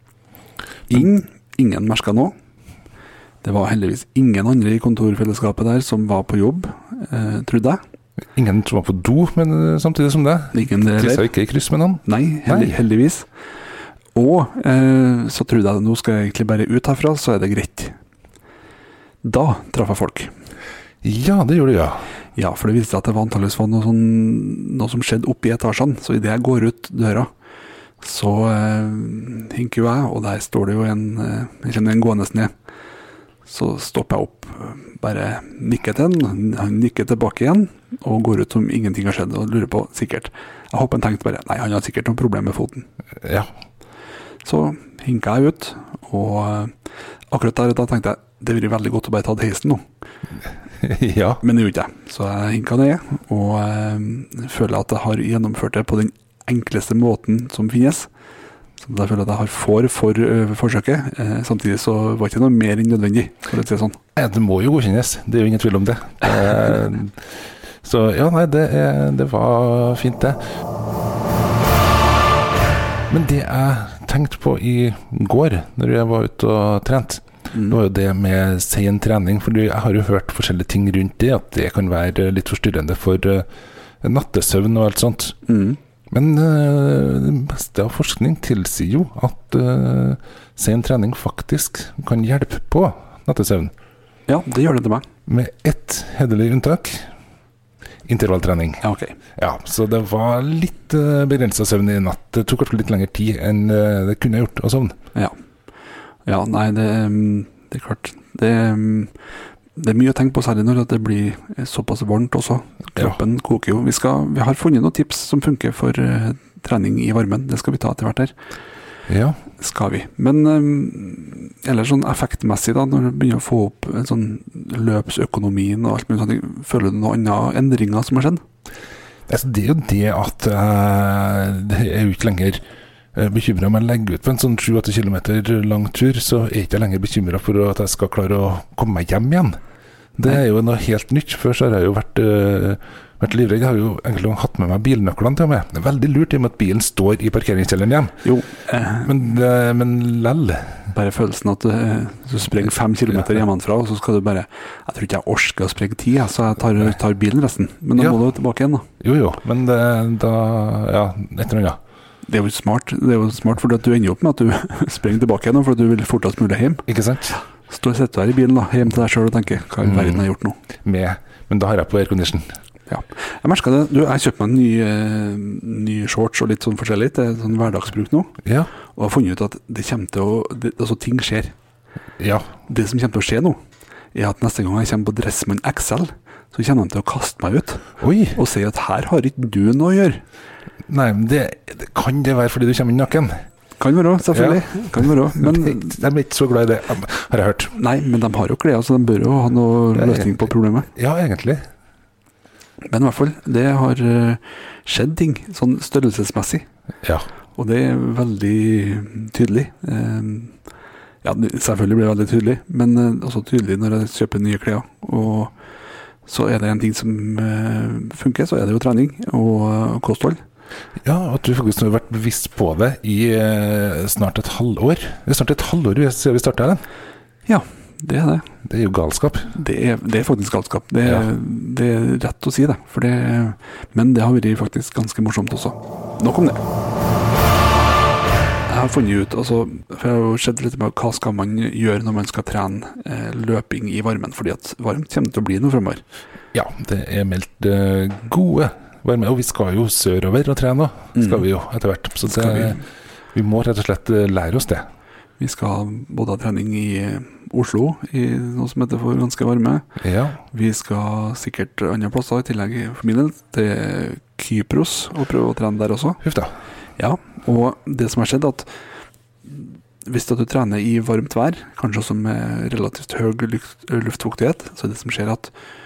Inn, ingen merka noe. Det var heldigvis ingen andre i kontorfellesskapet der som var på jobb, eh, trodde jeg. Ingen som var på do men, eh, samtidig som det. Ingen det heller. Tissa ikke i kryss med noen. Nei, heldig, Nei. heldigvis. Og eh, så trodde jeg at nå skal jeg egentlig bare ut herfra, så er det greit. Da traff jeg folk. Ja, det gjorde du, ja. Ja, for det viste seg at det var antageligvis var noe, sånn, noe som skjedde oppe i etasjene. Så idet jeg går ut døra, så eh, hinker jo jeg, og der står det jo en eh, Jeg kjenner en gående ned. Så stopper jeg opp, bare nikker til han, han nikker tilbake igjen, og går ut som ingenting har skjedd, og lurer på sikkert Jeg håper han tenkte bare Nei, han har sikkert noe problem med foten. Ja. Så hinka jeg ut, og eh, akkurat der og da tenkte jeg det ville vært veldig godt å bare ta heisen nå. ja. Men det gjorde ikke jeg. Så jeg hinka ned, og eh, føler at jeg har gjennomført det på den enkleste måten som finnes. Så jeg føler at jeg har får for ø, forsøket. Eh, samtidig så var det ikke noe mer enn nødvendig, for å si det sånn. Ja, Det må jo godkjennes, det er jo ingen tvil om det. Eh, Så ja, nei, det, er, det var fint, det. Men det jeg tenkte på i går, når jeg var ute og trente, Mm. det var jo det med sen trening. For jeg har jo hørt forskjellige ting rundt det, at det kan være litt forstyrrende for eh, nattesøvn og alt sånt. Mm. Men eh, det meste av forskning tilsier jo at eh, sen trening faktisk kan hjelpe på nattesøvn. Ja, det gjør det til meg. Med ett hederlig unntak. Intervalltrening. Ja, ok. Ja, så det var litt uh, begrensa søvn i natt. Det tok kanskje litt lengre tid enn eh, det kunne gjort å sovne. Ja, ja nei, det, mm, det er klart. Det, mm, det er mye å tenke på, særlig når at det blir såpass varmt også. Kroppen koker jo. Vi, skal, vi har funnet noen tips som funker for eh, trening i varmen. Det skal vi ta etter hvert her. Ja. skal vi. Men um, ellers sånn effektmessig, da, når du begynner å få opp en sånn løpsøkonomien og alt mulig sånt, føler du noen andre endringer som har skjedd? Altså, det er jo det at eh, det er jo ikke lenger bekymra om jeg legger ut på en sånn 7-8 km lang tur, så er jeg ikke lenger bekymra for at jeg skal klare å komme meg hjem igjen. Det er jo noe helt nytt. Før så har jeg jo vært, øh, vært livredd. Jeg har jo egentlig hatt med meg bilnøklene til og med. Det er veldig lurt i og med at bilen står i parkeringskjelleren hjem. Jo, eh, Men, øh, men lell. bare følelsen at eh, du sprenger fem kilometer hjemmefra, og så skal du bare Jeg tror ikke jeg orker å sprenge ti, jeg, så jeg tar, tar bilen resten. Men da Ja. må du tilbake igjen, da. Jo jo, men det, da Ja, et eller annet. Det er jo smart, det er jo smart fordi at du ender jo opp med at du springer tilbake igjen, for at du vil fortest mulig hjem. Ikke sant? Står sitter her i bilen, da, hjem til deg sjøl og tenker hva i all verden har jeg gjort nå? Med Men da har jeg på aircondition. Ja. Jeg merka det. Du, jeg kjøpte meg en ny, eh, ny shorts og litt sånn forskjellig. Det er sånn hverdagsbruk nå. Ja. Og jeg har funnet ut at det kommer til å det, Altså, ting skjer. Ja. Det som kommer til å skje nå, er at neste gang jeg kommer på Dressmann XL, så kommer de til å kaste meg ut Oi! og si at her har ikke du noe å gjøre. Nei, men det, det kan det være fordi du kommer inn naken? Kan være, selvfølgelig. Kan være. Men Men de er ikke så glad i det, har jeg hørt. Nei, men de har jo klær, så de bør jo ha noe Ja, løsning på problemet. Ja, egentlig. Men i hvert fall, det har eh, skjedd ting, sånn størrelsesmessig. Ja. Og det er veldig tydelig. Eh, Ja, det- selvfølgelig blir det veldig tydelig, men eh, også tydelig når jeg kjøper nye klær. Og så er det en ting som eh, funker, så er det jo trening og eh, kosthold. ja, at du faktisk har vært bevisst på det i eh, snart et halvår. Det er snart et halvår siden vi starta den. Det er det. Det er jo galskap. Det er, det er faktisk galskap. Det, er- Ja. det er rett å si det. For det. Men det har vært faktisk ganske morsomt også. Nok om det. Jeg har funnet ut, altså, for jeg har jo sett litt med hva skal man gjøre når man skal trene eh, løping i varmen, fordi at varmt kommer det til å bli noe fremover. Ja, det er meldt eh, gode varme. Og vi skal jo sørover og trene òg, Mm. skal vi jo etter hvert. Så det, Skal vi? vi- må rett og slett eh, lære oss det. Vi skal både ha trening i eh, Oslo, i noe som heter for ganske varme. Ja. Vi skal sikkert andre plasser i tillegg for min del til Kypros og prøve å trene der også. Huff da. Ja, og det som har skjedd at hvis at du trener i varmt vær, kanskje også med relativt høy luft, luftfuktighet, så er det som skjer at